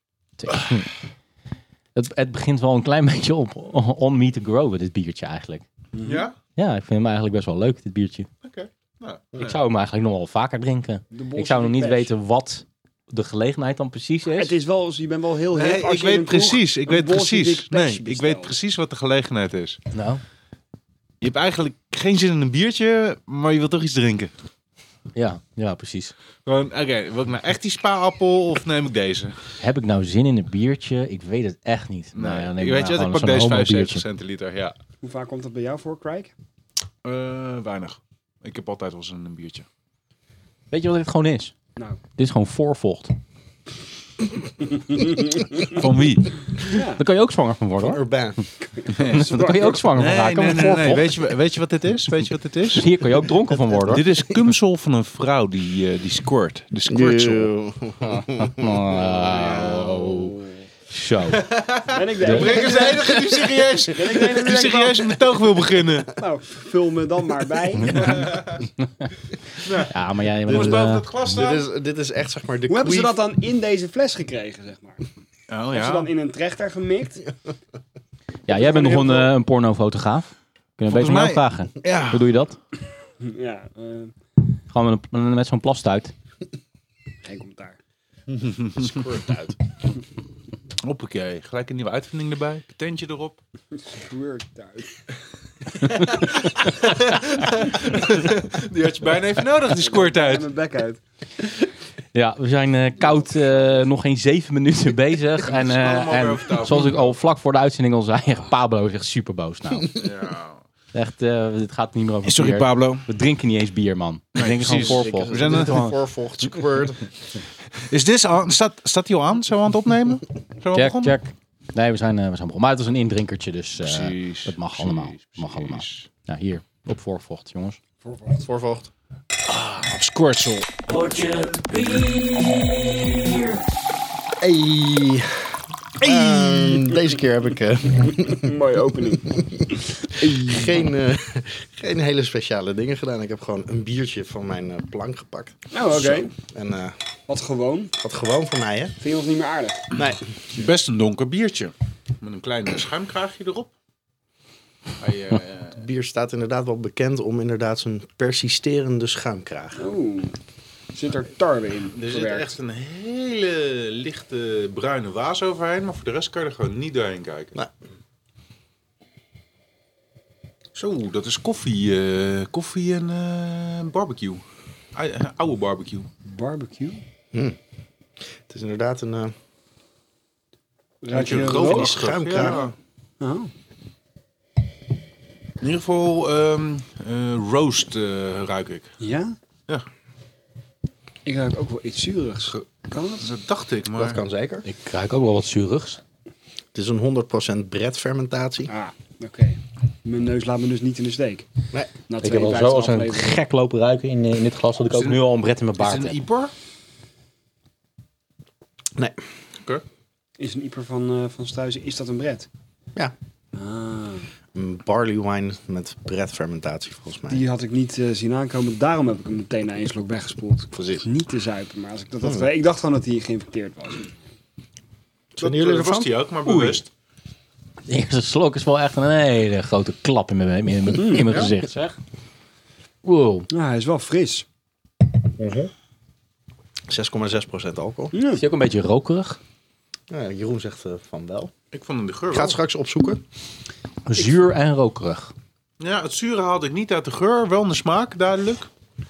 Het, het begint wel een klein beetje op on me to grow, dit biertje eigenlijk. Ja? Ja, ik vind hem eigenlijk best wel leuk, dit biertje. Oké. Nou, Ik zou hem eigenlijk nog wel vaker drinken. De Ik zou nog niet Bolshevik weten wat de gelegenheid dan precies is. Het is wel, je bent wel heel hip Nee, als ik je in weet een kroeg precies, ik een weet Balls Deep precies. Patch Nee, ik weet bestelt. precies wat de gelegenheid is. Nou, Je hebt eigenlijk geen zin in een biertje, maar je wilt toch iets drinken. ja, ja, precies. Gewoon, oké, wil ik nou echt die spa-appel of neem ik deze? Heb ik nou zin in een biertje? Ik weet het echt niet. Nee, nou, ja, je neem weet je nou wat, ik pak gewoon zo'n deze homo 75 biertje. centiliter, ja. Hoe vaak komt dat bij jou voor, Crike? Eh, weinig. Ik heb altijd wel zin in een biertje. Weet je wat dit gewoon is? Nou, Dit is gewoon voorvocht. Van wie? Daar kan je ook zwanger van worden hoor. Urban. Daar kan je ook zwanger van raken. van voorvocht. Weet je, weet je wat dit is? Weet je wat dit is? Hier kan je ook dronken van worden hoor. Dit is kumsel van een vrouw die, eh die squirt. De squirtsel. Ah, Oh. Zo. ben ik de enige? Ik is de enige die serieus, Oh, Ben ik de enige die die denkt van, serieus een betoog wil beginnen. Nou, vul me dan maar bij. Ja, maar jij bent Jongens, een, boven eh, het glas dit, staan. is, dit is echt zeg maar de Hoe hebben ze queen- dat dan in deze fles gekregen, zeg maar? Hebben Oh ze dan in een trechter gemikt? ja, jij bent nog heel een, eh, een pornofotograaf. Kunnen we Volgens beter mij... mij- vragen. Ja. Hoe doe je dat? Ja, eh, Gewoon met, een- met zo'n plastuit. geen commentaar. Squirt uit. Hoppakee, gelijk een nieuwe uitvinding erbij. Tentje erop. Squirt uit. Die had je bijna even nodig, die squirt En uit. mijn bek uit. Ja, we zijn eh, koud eh, nog geen zeven minuten bezig. En, eh, allemaal weer over en tafel. zoals ik al vlak voor de uitzending al zei, echt, Pablo is echt super boos nou. Echt, eh dit gaat niet meer over bier. Pablo. We drinken niet eens bier, man. We drinken precies. gewoon Zeker. voorvocht. We zijn Dit er is gewoon. een voorvocht, squirt. Is dit aan? Staat, staat die al aan? Zo aan het opnemen? Zo Check, check. Nee, we zijn, eh, we zijn begonnen. Maar het was een indrinkertje, dus eh, Precies. het mag allemaal. Het mag allemaal. Nou, hier, op voorvocht, jongens. Voorvocht. Ah, Squirtsel. Hey. Eh, deze keer heb ik eh, Mooie opening. geen, eh, geen hele speciale dingen gedaan. Ik heb gewoon een biertje van mijn eh, plank gepakt. Nou, oké. En eh Wat gewoon. wat gewoon voor mij, hè? Vind je ons niet meer aardig? Nee. Best een donker biertje. Met een klein schuimkraagje erop. Hij, eh, Het bier staat inderdaad wel bekend om inderdaad zijn persisterende schuimkraag. Oeh. Zit er tarwe in? er zit verwerkt? echt een hele lichte bruine waas overheen. Maar voor de rest kan je er gewoon niet doorheen kijken. Nee. Zo, dat is koffie. eh, koffie en eh, barbecue. Ei- eh, oude barbecue. Barbecue? Het is inderdaad een... eh, Ruik Een er grove rook? die achtig, schuimkraag. ja. Oh. In ieder geval ehm, eh, roast eh, ruik ik. Ja? Ja. Ik ruik ook wel iets zuurigs. Kan dat? Dat dacht ik, maar... Dat kan zeker. Ik ruik ook wel wat zuurigs. Het is een 100% bredfermentatie. Ah, oké. Mijn neus laat me dus niet in de steek. Nee. Na Ik heb al 52 zo als een afleveringen. gek lopen ruiken in, eh, in dit glas dat ik ook het nu al een bret in mijn Is baard het een heb. Ieper? Nee. Oké. Is een ieper van, eh, van Struizen, is dat een bret? Ja. Ah, Een barley wine met bredfermentatie volgens mij. die had ik niet eh, zien aankomen. Daarom heb ik hem meteen na één slok weggespoeld. Ik was Precies. Niet te zuipen, maar als ik dat Oh. had... Ik dacht gewoon dat hij geïnfecteerd was. Dat jullie eh, ervan? was die ook, maar bewust. De eerste slok is wel echt een hele grote klap in mijn, in mijn, in mijn gezicht, Mm, zeg. Wow, Nou, hij is wel fris. 6,6% alcohol. is die ook een beetje rokerig? Ja, Jeroen zegt eh, van wel. Ik vond hem de geur Ik ga het wel. straks opzoeken. Zuur en rokerig. Ja, het zure haalde ik niet uit de geur. Wel in de smaak, duidelijk.